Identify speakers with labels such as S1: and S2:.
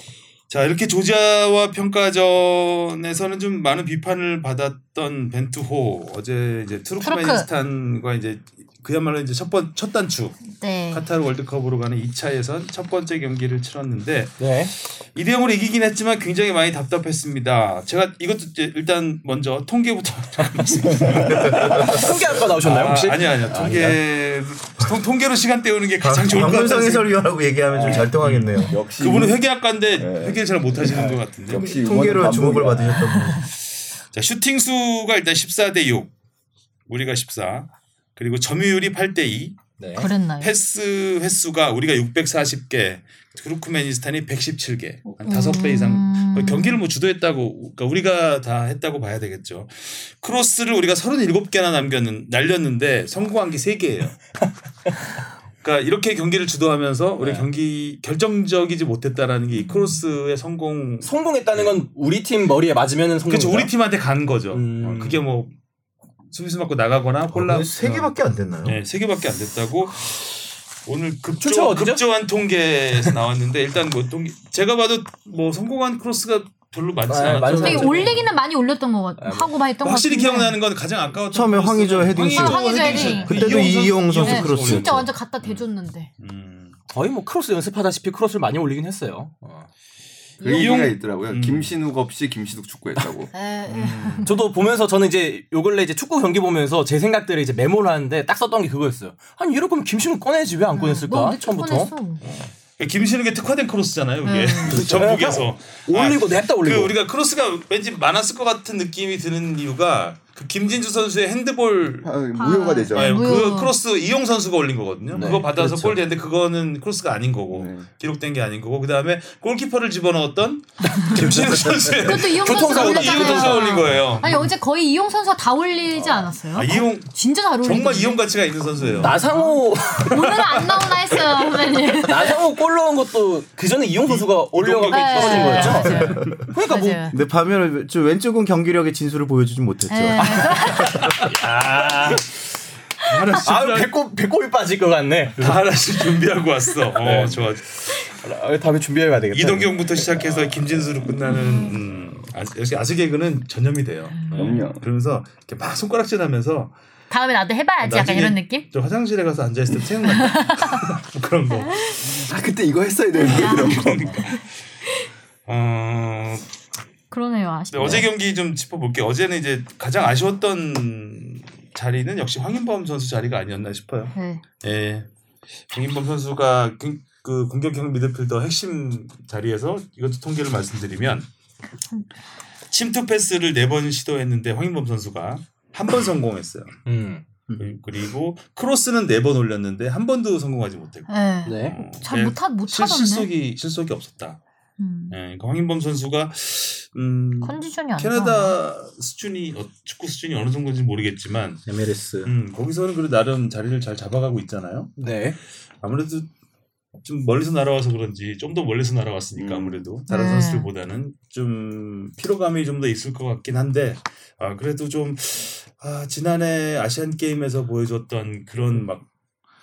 S1: 자 이렇게 조지아와 평가전에서는 좀 많은 비판을 받았던 벤투호 어제 이제 트루크메니스탄과 이제 그야말로 이제 첫번 첫 단추
S2: 네.
S1: 카타르 월드컵으로 가는 2차 예선 첫 번째 경기를 치렀는데
S3: 네.
S1: 2대 0으로 이기긴 했지만 굉장히 많이 답답했습니다. 제가 이것도 이제 일단 먼저 통계부터
S3: 통계학과 나오셨나요 혹시?
S1: 아, 아니요 아니요 통계 통, 통계로 시간 때우는 게 가장 좋을 것 같아요.
S4: 해설위원하고 얘기하면 좀잘 통하겠네요.
S5: 역시
S1: 그분은 회계학과인데
S5: 네.
S1: 회계를 잘 못하시는 것 같은데.
S5: 역시
S4: 통계로 주목을. 받으셨던 분.
S1: 자 슈팅 수가 일단 14대 6, 우리가 14. 그리고 점유율이 8대 2,
S3: 네.
S2: 그랬나요?
S1: 패스 횟수가 우리가 640개, 투르크메니스탄이 117개, 한 5배 이상 거의 경기를 뭐 주도했다고, 그러니까 우리가 다 했다고 봐야 되겠죠. 크로스를 우리가 37개나 남겼는 날렸는데 성공한 게 3개예요. 그러니까 이렇게 경기를 주도하면서 우리
S3: 네.
S1: 경기 결정적이지 못했다라는 게 이 크로스의 성공.
S3: 성공했다는 건 우리 팀 머리에 맞으면은 성공.
S1: 그렇죠. 우리 팀한테 간 거죠.
S3: 음.
S1: 어, 그게 뭐 수비수 맞고 나가거나 콜라
S4: 어, 세 개밖에 안 됐나요?
S1: 네, 세 개밖에 안 됐다고 오늘
S3: 출처가
S1: 급조? 급조한 통계에서 나왔는데 일단 뭐 통계 제가 봐도 뭐 성공한 크로스가 별로 많지
S3: 아,
S1: 않았죠.
S3: 많지
S2: 되게. 올리기는 많이 올렸던 것 같, 하고 많이 했던 것
S1: 확실히
S2: 같은데.
S1: 기억나는 건 가장 아까웠던
S4: 처음에 황의조 헤딩
S2: 슛. 황의조 헤딩.
S1: 그
S4: 그때도 이용 선수
S2: 네,
S4: 크로스.
S2: 진짜 완전 갖다 대줬는데.
S1: 음.
S3: 거의 뭐 크로스 연습하다시피 크로스를 많이 올리긴 했어요. 어.
S5: 그 얘기가
S1: 이용-
S5: 있더라고요.
S1: 음.
S5: 김신욱 없이 김신욱 축구했다고.
S2: 에,
S3: 저도 보면서 저는 이제 요 근래 이제 축구 경기 보면서 제 생각들을 이제 메모를 하는데 딱 썼던 게 그거였어요. 아니 이럴 거면 김신욱 꺼내지 왜 안 꺼냈을까?
S2: 늦게
S3: 처음부터.
S2: 꺼냈어.
S1: 김신욱의 특화된 크로스잖아요. 그게
S2: 음.
S1: 전북에서
S3: 올리고 냅다 올리고.
S1: 그 우리가 크로스가 왠지 많았을 것 같은 느낌이 드는 이유가 그 김진주 선수의 핸드볼
S5: 아, 무효가 되죠.
S1: 아니,
S2: 무효.
S1: 그 크로스 이용 선수가 올린 거거든요.
S3: 네,
S1: 그거 받아서
S6: 그렇죠.
S1: 골 되는데 그거는 크로스가 아닌 거고
S5: 네.
S1: 기록된 게 아닌 거고 그다음에 골키퍼를 집어넣었던 김신욱 선수의
S2: 그것도 이용
S1: 교통사고
S2: 선수가
S1: 이용 선수가
S2: 올렸잖아요.
S1: 올린 거예요.
S2: 아니 어제 거의 이용 선수가 다 올리지 않았어요?
S1: 아, 이용
S2: 진짜 잘 올리고
S1: 정말 이용 가치가 있는 선수예요.
S3: 나상호
S2: 오늘은 안 나오나 했어요 선배님.
S3: 나상호 골 넣은 것도 그 전에 이용 선수가 올려가지고
S1: 네,
S3: 떨어진 거였죠.
S2: 맞아요.
S3: 그러니까 뭐.
S4: 근데 반면에 저 왼쪽은 경기력의 진수를 보여주지 못했죠.
S2: 네.
S1: 하나씩
S3: 아 배꼽 배꼽이 빠질 것 같네.
S1: 다 하나씩 준비하고 왔어. 어
S3: 네.
S1: 좋아.
S3: 아, 다음에 준비해야 되겠다.
S1: 이동경부터 시작해서 김진수로 끝나는 음, 아, 역시 아스 개그는 전염이 돼요.
S5: 그럼요.
S1: 그러면서 이렇게 막 손가락질하면서
S2: 다음에 나도 해봐야지 약간 이런 느낌?
S1: 저 화장실에 가서 앉아 있을 때 생각난다. 그런 거.
S5: 아 그때 이거 했어야 되는데 이런 거.
S1: 어,
S2: 그러네요
S1: 근데
S2: 아쉽네.
S1: 어제 경기 좀 짚어볼게요. 어제는 이제 가장 아쉬웠던 자리는 역시 황인범 선수 자리가 아니었나 싶어요.
S2: 네.
S1: 예. 황인범 선수가 그, 그 공격형 미드필더 핵심 자리에서 이것도 통계를 말씀드리면 침투 패스를 네 번 시도했는데 황인범 선수가 한 번 성공했어요.
S3: 음.
S1: 그리고 크로스는 네 번 올렸는데 한 번도 성공하지 못했고.
S2: 네.
S3: 네.
S1: 어,
S2: 잘
S1: 예,
S2: 못하 못
S1: 실-
S2: 하던데.
S1: 실속이 실속이 없었다.
S2: 음.
S1: 예, 그러니까 황인범 선수가 음,
S2: 컨디션이 안 좋아.
S1: 캐나다 수준이 어, 축구 수준이 어느 정도인지 모르겠지만
S6: MLS.
S1: 음, 거기서는 그래도 나름 자리를 잘 잡아가고 있잖아요.
S3: 네.
S1: 아무래도 좀 멀리서 날아와서 그런지 좀 더 멀리서 날아왔으니까
S5: 음.
S1: 아무래도 다른
S2: 네.
S1: 선수들보다는 좀 피로감이 좀 더 있을 것 같긴 한데 아 그래도 좀 아, 지난해 아시안 게임에서 보여줬던 그런 막